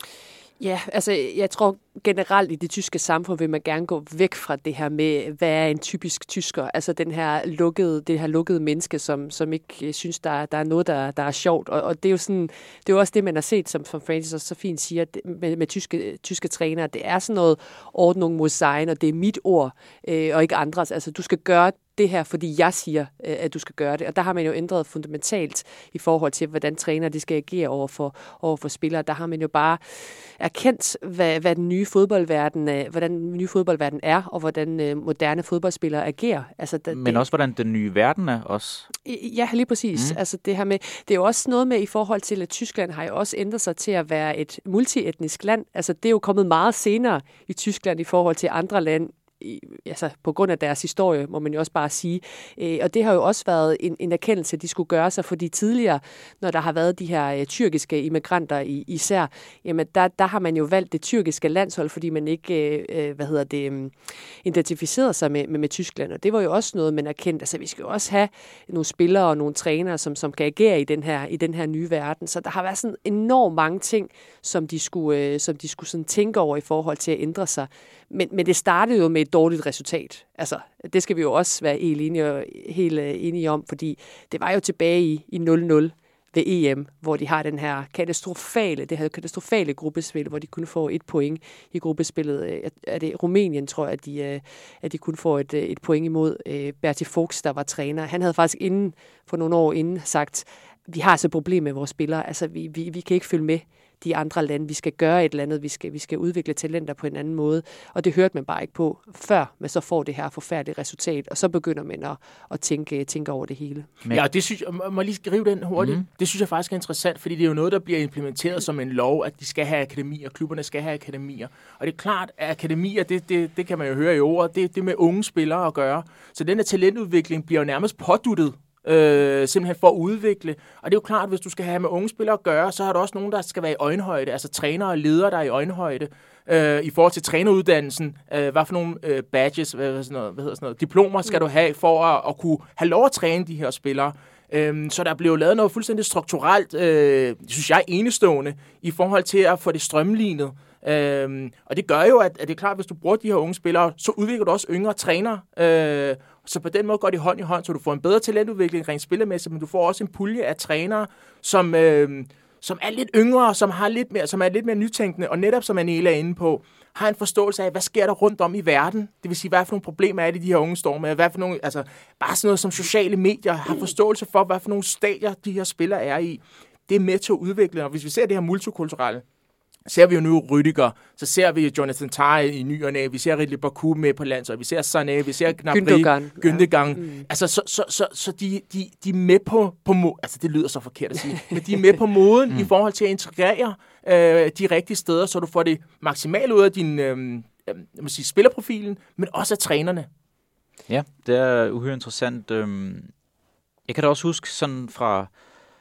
Ja, altså jeg tror generelt i det tyske samfund vil man gerne gå væk fra det her med, hvad er en typisk tysker? Altså den her lukkede, det her lukkede menneske, som, som ikke øh, synes, der, der er noget, der, der er sjovt. Og, og det er jo sådan, det er jo også det, man har set, som, som Francis også så fint siger, med, med tyske, tyske trænere. Det er sådan noget ordnung mod sein, og det er mit ord, øh, og ikke andres. Altså du skal gøre det her, fordi jeg siger, øh, at du skal gøre det. Og der har man jo ændret fundamentalt i forhold til, hvordan træner de skal agere over for, over for spillere. Der har man jo bare erkendt, hvad, hvad den nye fodboldverden, øh, hvordan den nye fodboldverden er, og hvordan øh, moderne fodboldspillere agerer. Altså, da, Men det, også, hvordan den nye verden er også. Ja, lige præcis. Mm. Altså, det, her med, det er jo også noget med i forhold til, at Tyskland har jo også ændret sig til at være et multietnisk land. Altså, det er jo kommet meget senere i Tyskland i forhold til andre lande altså på grund af deres historie, må man jo også bare sige. Øh, og det har jo også været en, en erkendelse, de skulle gøre sig, fordi tidligere, når der har været de her øh, tyrkiske immigranter i, især, jamen der, der har man jo valgt det tyrkiske landshold, fordi man ikke, øh, øh hvad hedder det, um, identificerede sig med, med, med Tyskland. Og det var jo også noget, man erkendte. Altså vi skal jo også have nogle spillere og nogle trænere, som, som kan agere i den her, i den her nye verden. Så der har været sådan enormt mange ting, som de skulle, øh, som de skulle sådan tænke over i forhold til at ændre sig. Men, men det startede jo med et dårligt resultat. Altså, det skal vi jo også være helt enige, helt øh, enige om, fordi det var jo tilbage i, i 0-0 ved EM, hvor de har den her katastrofale, det her katastrofale gruppespil, hvor de kunne få et point i gruppespillet. Øh, er det Rumænien, tror jeg, at de, øh, at de kunne få et, et point imod Bertie Fuchs, der var træner. Han havde faktisk inden, for nogle år inden sagt, vi har altså et problem med vores spillere. Altså, vi, vi, vi kan ikke følge med de andre lande. Vi skal gøre et eller andet. Vi skal, vi skal udvikle talenter på en anden måde. Og det hørte man bare ikke på, før man så får det her forfærdelige resultat. Og så begynder man at, at tænke, tænke over det hele. Men... Ja, det synes jeg, må lige skrive den hurtigt. Mm. Det synes jeg faktisk er interessant, fordi det er jo noget, der bliver implementeret som en lov, at de skal have akademier, klubberne skal have akademier. Og det er klart, at akademier, det, det, det kan man jo høre i ordet, det, det med unge spillere at gøre. Så den her talentudvikling bliver jo nærmest påduttet øh, simpelthen for at udvikle. Og det er jo klart, at hvis du skal have med unge spillere at gøre, så har du også nogen, der skal være i øjenhøjde, altså trænere og ledere, der er i øjenhøjde. Øh, I forhold til træneruddannelsen, øh, hvad for nogle øh, badges, hvad, sådan noget, hvad hedder sådan noget, diplomer skal du have for at, at kunne have lov at træne de her spillere. Øhm, så der blev lavet noget fuldstændig strukturelt, øh, synes jeg, enestående i forhold til at få det strømlignet. Øhm, og det gør jo, at, at det er klart, at hvis du bruger de her unge spillere, så udvikler du også yngre trænere. Øh, så på den måde går det hånd i hånd, så du får en bedre talentudvikling rent spillemæssigt, men du får også en pulje af trænere, som, øh, som er lidt yngre, som, har lidt mere, som er lidt mere nytænkende, og netop som Anela er inde på, har en forståelse af, hvad sker der rundt om i verden? Det vil sige, hvad for nogle problemer er det, de her unge står med? Hvad for nogle, altså, bare sådan noget som sociale medier har forståelse for, hvad for nogle stadier de her spillere er i. Det er med til at udvikle, og hvis vi ser det her multikulturelle, ser vi jo nu Rydiger, så ser vi Jonathan Tah i ny og næ, vi ser Ridley Baku med på landshold, vi ser Sané, vi ser Gnabry, Gündogan. Gündogan. Ja. Mm. Altså, så, så, så, så de, de, de er med på, på mo- altså det lyder så forkert at sige, men de er med på moden mm. i forhold til at integrere øh, de rigtige steder, så du får det maksimalt ud af din øh, jeg må sige, spillerprofilen, men også af trænerne. Ja, det er uhyre interessant. Øhm, jeg kan da også huske sådan fra,